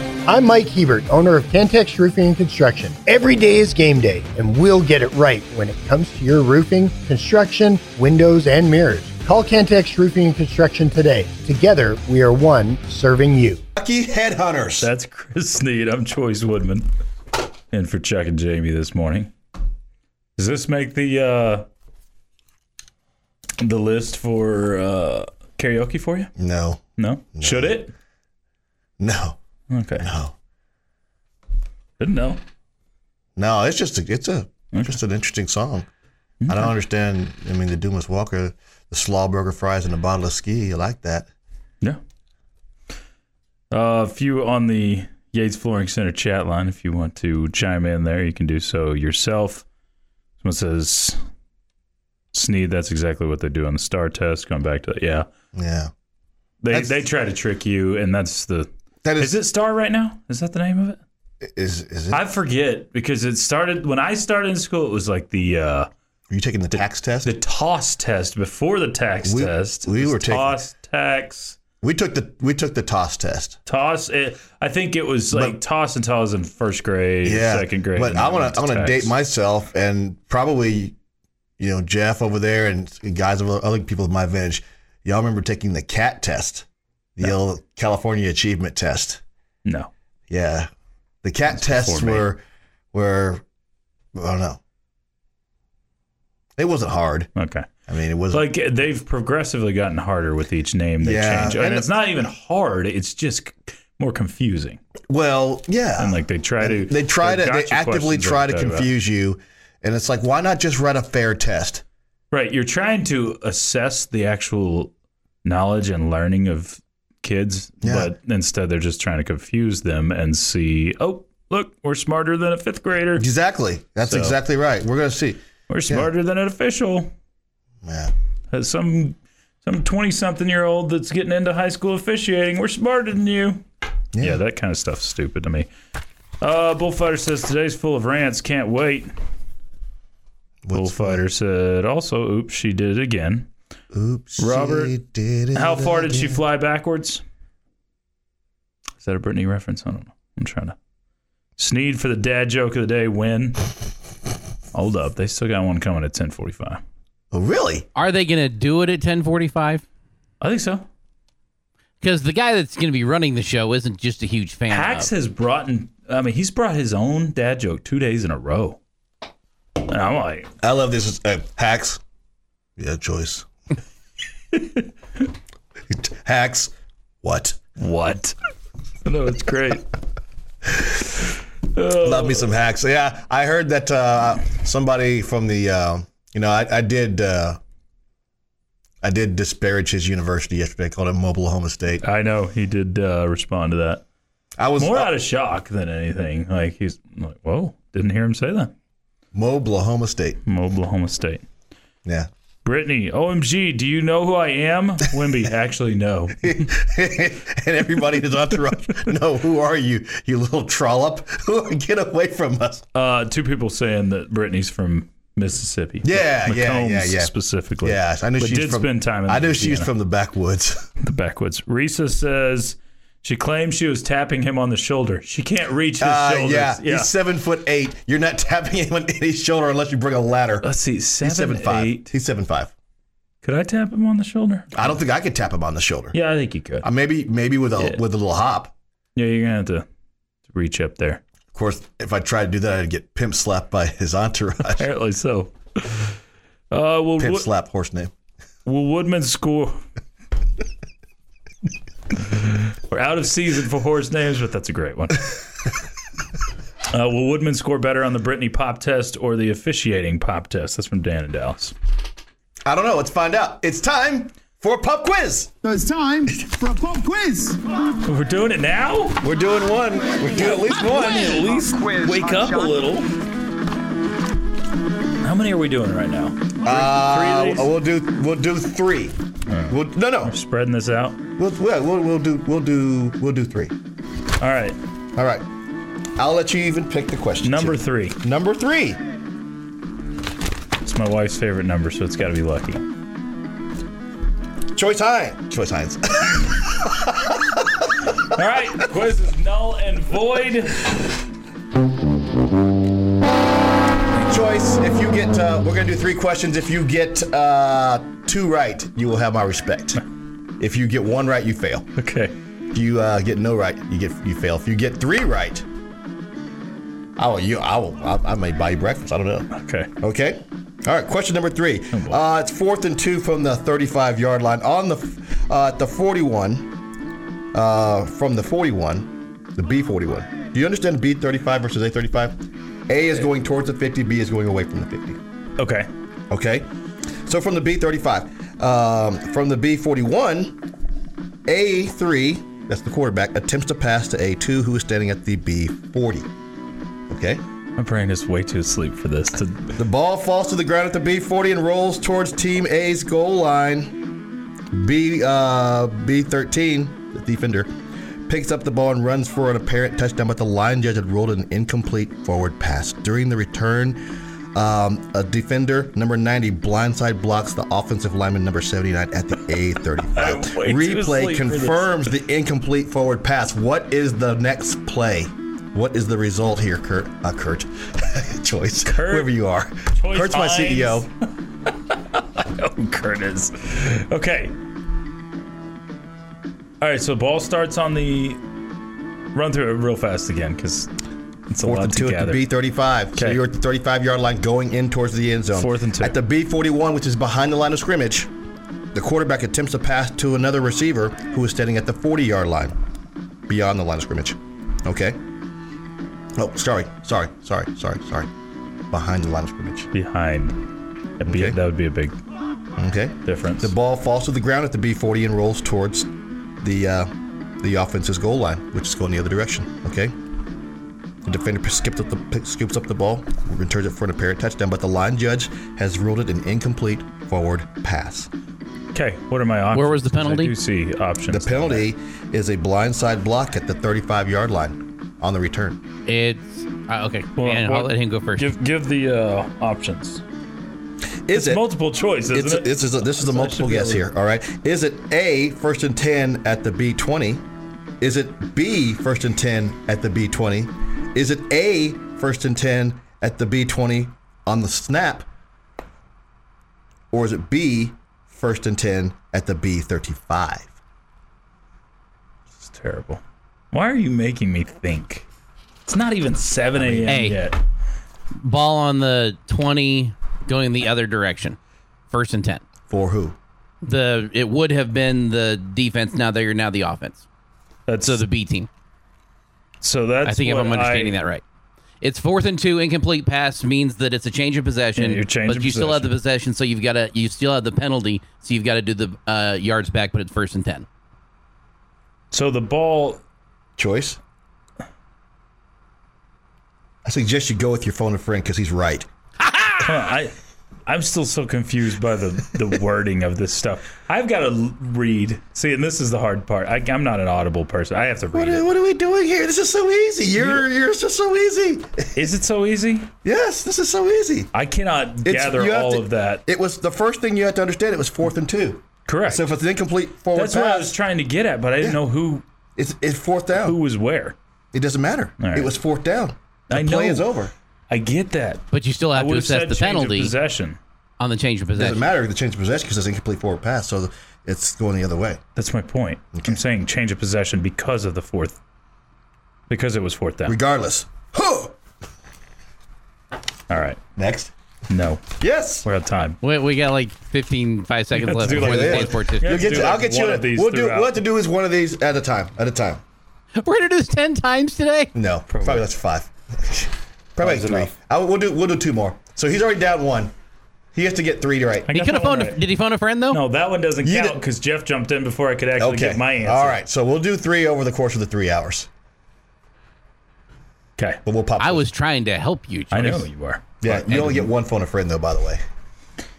I'm Mike Hebert, owner of Cantex Roofing and Construction. Every day is game day, and we'll get it right when it comes to your roofing, construction, windows, and mirrors. Call Cantex Roofing and Construction today. Together, we are one serving you. Lucky headhunters. That's Chris Sneed. I'm Choice Woodman. And for Chuck and Jamie this morning. Does this make the uh the list for uh karaoke for you? no, No? Should it? no, Okay. no, Didn't know. no. It's just a, it's a just an interesting song. I don't understand. I mean, the Dumas Walker, the slaw burger fries, and a bottle of ski. I like that. Yeah. Uh, a few on the Yates Flooring Center chat line. If you want to chime in there, you can do so yourself. Someone says, Sneed, that's exactly what they do on the star test. Going back to that. Yeah. Yeah, They, That's- they try to trick you, and that's the. that is Is it Star right now? Is that the name of it? is is it? I forget because it started when I started in school. It was like the uh, Are you taking the tax test? the toss test before the tax We- test. we It was were taking- toss tax we took the we took the toss test. toss. It, I think it was like But- toss and toss in first grade, Yeah, second grade. But and I then want went to I want to tax. date myself and probably you know Jeff over there and guys of other people of my vintage. Y'all remember taking the cat test, the old California Achievement Test. no. Yeah, the cat tests before were me. were I don't know. It wasn't hard. Okay, I mean, it was not like they've progressively gotten harder with each name they Yeah, change, and, and- it's not even hard. It's just c- more confusing, well, yeah. and like they try to Ah, they try to got they your actively questions try right to there, but- confuse you, and it's like why not just write a fair test? Right. You're trying to assess the actual knowledge and learning of kids, Yeah. but instead they're just trying to confuse them and see, oh, look, we're smarter than a fifth grader. Exactly. That's So- exactly right. We're gonna see. We're smarter than an official. Yeah. Uh, Some some twenty something year old that's getting into high school officiating, we're smarter than you. Yeah, that kind of stuff's stupid to me. Uh, Bullfighter says today's full of rants. Can't wait. What's- Bullfighter said also, oops, she did it again. Oops. Robert, she did it How far did she again. fly backwards? Is that a Britney reference? I don't know. I'm trying to. Sneed for the dad joke of the day. Win. Hold up, they still got one coming at 10:45. Oh, really? Are they going to do it at 10:45? I think so. Because the guy that's going to be running the show isn't just a huge fan. Pax of. has brought in. I mean, he's brought his own dad joke two days in a row. And I'm like, I love this. Uh, hacks. Yeah, choice. hacks. What? what? no, it's great. Love me some hacks. Yeah, I heard that uh, somebody from the, uh, you know, I, I did, uh, I did disparage his university yesterday. I called it mobile home estate. I know he did uh, respond to that I was more uh, out of shock than anything. Like he's like, whoa, didn't hear him say that. mobile home estate. From Oklahoma State. Yeah, Brittany, OMG, do you know who I am? Wimby, actually, no. and everybody is entourage. no, who are you? You little trollop! Get away from us! Uh, two people saying that Brittany's from Mississippi. Yeah, yeah, McCombs yeah, yeah. Specifically. Yeah, I knew but she's did from. spend time in I knew she was Louisiana, from the backwoods. the backwoods. Risa says she claims she was tapping him on the shoulder. She can't reach his Uh, shoulders. yeah, yeah. he's seven foot eight. You're not tapping him on any shoulder unless you bring a ladder. Let's see, seven, He's seven five. eight. He's seven five. Could I tap him on the shoulder? I don't think I could tap him on the shoulder. Yeah, I think you could. Uh, maybe maybe with a Yeah. with a little hop. yeah, you're gonna have to reach up there. Of course, if I tried to do that, I'd get pimp slapped by his entourage. Apparently so. Uh, well, pimp what- slap horse name. Will Woodman score? We're out of season for horse names, but that's a great one. Uh, will Woodman score better on the Brittany pop test or the officiating pop test? That's from Dan in Dallas. I don't know. Let's find out. It's time for a pop quiz. So it's time for a pop quiz. We're doing it now? We're doing one. We're doing at least one. At least wake up a little. How many are we doing right now? Uh, Three of these? we'll do we'll do three. We'll, no no. Spreading this out. We'll, we'll we'll we'll do we'll do we'll do three. All right. All right. I'll let you even pick the question. Number three. Number three. It's It's my wife's favorite number, so it's got to be lucky. Choice Hines. Choice Hines. All right, quiz is null and void. Choice. If you get, uh, we're gonna do three questions. If you get uh, two right, you will have my respect. If you get one right, you fail. Okay. If you uh, get no right, you get you fail. If you get three right, I will. You, I will. I, I may buy you breakfast. I don't know. Okay. Okay. All right. Question number three. boy. Uh, it's fourth and two from the 35 yard line on the f- uh, at the 41. Uh, from the 41, the B 41. Do you understand B 35 versus A 35? A is going towards the 50. B is going away from the 50. Okay. Okay. So from the B35, um, from the B41, A3, that's the quarterback, attempts to pass to A2, who is standing at the B40. Okay. My brain is way too asleep for this. To The ball falls to the ground at the B40 and rolls towards Team A's goal line. B uh, B13, the defender, picks up the ball and runs for an apparent touchdown, but the line judge had ruled an incomplete forward pass. During the return, um, a defender, number 90, blindside blocks the offensive lineman, number 79, at the A35. I'm way too asleep Replay for this. confirms the incomplete forward pass. What is the next play? What is the result here, Kurt? Uh, Kurt. Choice. Kurt. Whoever you are. Choice Kurt's my E Hines. CEO. oh, Curtis. Okay. All right. So ball starts on the run through it real fast again because it's a Fourth lot and to two at gather. the B35. So Okay. you're at the 35 yard line going in towards the end zone. Fourth and two. At the B41, which is behind the line of scrimmage, the quarterback attempts to pass to another receiver who is standing at the 40 yard line beyond the line of scrimmage. Okay. Oh, sorry. Sorry. Sorry. Sorry. Sorry. Behind the line of scrimmage. Behind. That'd be, Okay. That would be a big Okay. difference. The ball falls to the ground at the B40 and rolls towards the uh, the offense's goal line, which is going the other direction. Okay. The defender skipped up the pick- scoops up the ball, returns it for an apparent touchdown, but the line judge has ruled it an incomplete forward pass. okay. What are my options? Where was the 'Cause penalty? I do see options. The penalty is a blindside block at the 35-yard line on the return. It's uh, okay. Well, and I'll what- let him go first. Give give the uh, options. Is it? Multiple choice, isn't It's it? this is a, this is a multiple should be guess able here. All right. Is it A first and ten at the B twenty? Is it B first and ten at the B twenty? Is it A first and ten at the B twenty on the snap? Or is it B first and ten at the B thirty five? It's terrible. Why are you making me think? It's not even 7 a.m. Hey. yet. Ball on the twenty, going the other direction. First and ten. For who? The it would have been the defense. Now they're now the offense. That's So the B team. so that's. I think if what I'm understanding I- that right. It's fourth and two. Incomplete pass means that it's a change of possession. Yeah, you're changing but you still have the possession, so you've got to you still have the penalty, so you've got to do the uh, yards back, but it's first and ten. So the ball. Choice. I suggest you go with your phone and friend because he's right. Huh, I I'm still so confused by the the wording of this stuff. I've got to read. See, and this is the hard part. I, I'm not an audible person. I have to read What are, it. what are we doing here? This is so easy. You're you're just so easy. Is it so easy? Yes, this is so easy. I cannot It's- you gather have all to- of that. It was the first thing you had to understand. It was fourth and two. Correct. So if it's an incomplete forward that's pass, what I was trying to get at, but I didn't know who it's, it's fourth down. who was where. It doesn't matter. right. It was fourth down. The I know. play is over. I get that. But you still I have to would have assess said the change of penalty possession. on the change of It doesn't possession. matter if the change of possession because it's an incomplete forward pass. So it's going the other way. That's my point. I'm saying change of possession because of the fourth, because it was fourth down. Regardless. Huh! All right, Next. no, Yes. we're out of time. We, we got like 15, five seconds have left to do before like the this. Stan Sports is- Yeah. You'll have to get do to, like I'll get one you. of these we'll do. throughout. We'll have to do is one of these at a time. At a time. We're gonna do this ten times today. No, probably, that's five. probably That's three. enough. I, we'll do. We'll do two more. So he's already down one. He has to get three right. I He got could have that one phoned. right. A, did he phone a friend though? No, that one doesn't You count did- because Jeff jumped in before I could actually Okay. get my answer. All right. So we'll do three over the course of the three hours. Okay. But we'll pop. I those. was trying to help you. Joyce. I know you are. Yeah. You only get one phone a friend though. By the way.